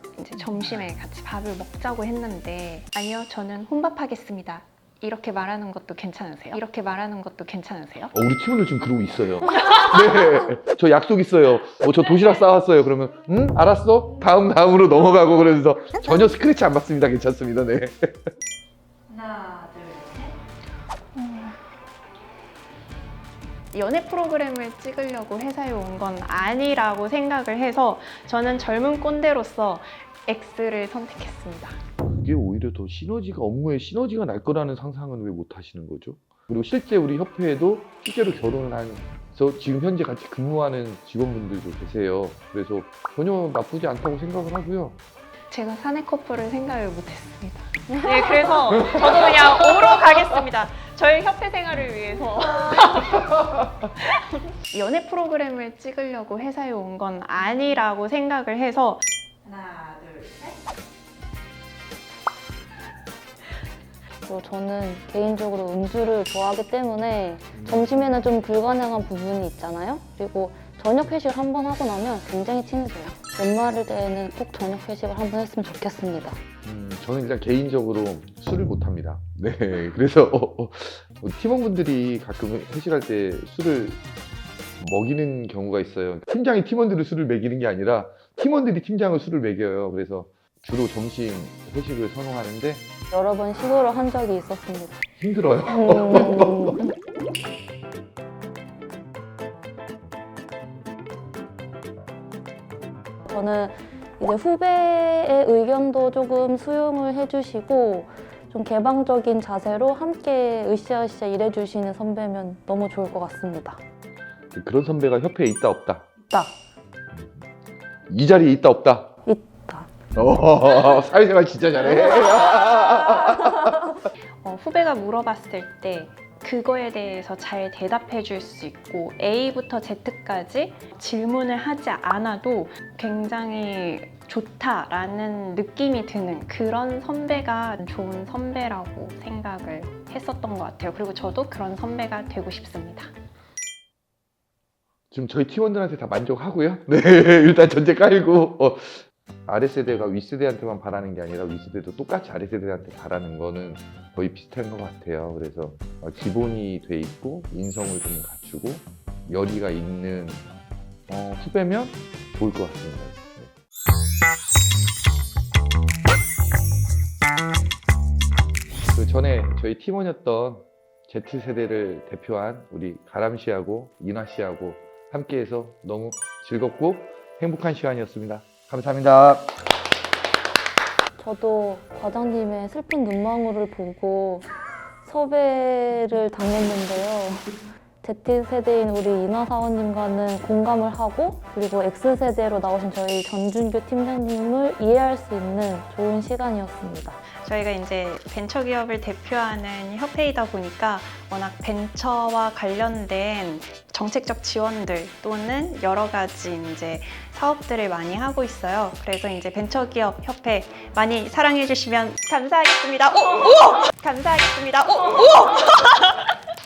이제 점심에 같이 밥을 먹자고 했는데 아니요 저는 혼밥하겠습니다. 이렇게 말하는 것도 괜찮으세요? 이렇게 말하는 것도 괜찮으세요? 어, 우리 팀원들 지금 그러고 있어요. 네, 저 약속 있어요. 어, 저 도시락 싸왔어요. 그러면 응 알았어. 다음 다음으로 넘어가고 그러면서 전혀 스크래치 안 받습니다. 괜찮습니다. 네. 하나, 연애 프로그램을 찍으려고 회사에 온 건 아니라고 생각을 해서 저는 젊은 꼰대로서 X를 선택했습니다. 그게 오히려 더 시너지가 업무에 시너지가 날 거라는 상상은 왜 못 하시는 거죠? 그리고 실제 우리 협회에도 실제로 결혼을 해서 지금 현재 같이 근무하는 직원분들도 계세요. 그래서 전혀 나쁘지 않다고 생각을 하고요. 제가 사내 커플을 생각을 못했습니다. 네, 그래서 저도 그냥 O로 가겠습니다. 저희 협회 생활을 위해서. 연애 프로그램을 찍으려고 회사에 온 건 아니라고 생각을 해서 하나, 둘, 셋. 그리고 저는 개인적으로 음주를 좋아하기 때문에 점심에는 좀 불가능한 부분이 있잖아요. 그리고 저녁 회식을 한 번 하고 나면 굉장히 친해져요. 연말일 때는 꼭 저녁 회식을 한 번 했으면 좋겠습니다. 음, 저는 일단 개인적으로 술을 못 합니다. 네, 그래서 어, 어, 어, 팀원분들이 가끔 회식할 때 술을 먹이는 경우가 있어요. 팀장이 팀원들을 술을 먹이는 게 아니라 팀원들이 팀장을 술을 먹여요. 그래서 주로 점심 회식을 선호하는데 여러 번 시도를 한 적이 있었습니다. 힘들어요. 음, 저는 이제 후배의 의견도 조금 수용을 해주시고 좀 개방적인 자세로 함께 으쌰으쌰 일해주시는 선배면 너무 좋을 것 같습니다. 그런 선배가 협회에 있다 없다. 딱이 자리에 있다 없다. 있다. 어, 사회생활 진짜 잘해. 어, 후배가 물어봤을 때 그거에 대해서 잘 대답해 줄 수 있고 A부터 Z까지 질문을 하지 않아도 굉장히 좋다라는 느낌이 드는 그런 선배가 좋은 선배라고 생각을 했었던 것 같아요. 그리고 저도 그런 선배가 되고 싶습니다. 지금 저희 팀원들한테 다 만족하고요. 네, 일단 전제 깔고 어, 아랫세대가 윗세대한테만 바라는 게 아니라 윗세대도 똑같이 아랫세대한테 바라는 거는 거의 비슷한 것 같아요. 그래서 어, 기본이 돼 있고 인성을 좀 갖추고 열의가 있는 어, 후배면 좋을 것 같습니다. 네. 그 전에 저희 팀원이었던 Z세대를 대표한 우리 가람 씨하고 인화 씨하고 함께해서 너무 즐겁고 행복한 시간이었습니다. 감사합니다. 저도 과장님의 슬픈 눈망울을 보고 섭외를 당했는데요. Z세대인 우리 인화 사원님과는 공감을 하고 그리고 X세대로 나오신 저희 전준규 팀장님을 이해할 수 있는 좋은 시간이었습니다. 저희가 이제 벤처 기업을 대표하는 협회이다 보니까 워낙 벤처와 관련된 정책적 지원들 또는 여러 가지 이제 사업들을 많이 하고 있어요. 그래서 이제 벤처기업 협회 많이 사랑해 주시면 감사하겠습니다. 오! 오! 감사하겠습니다. 오! 오!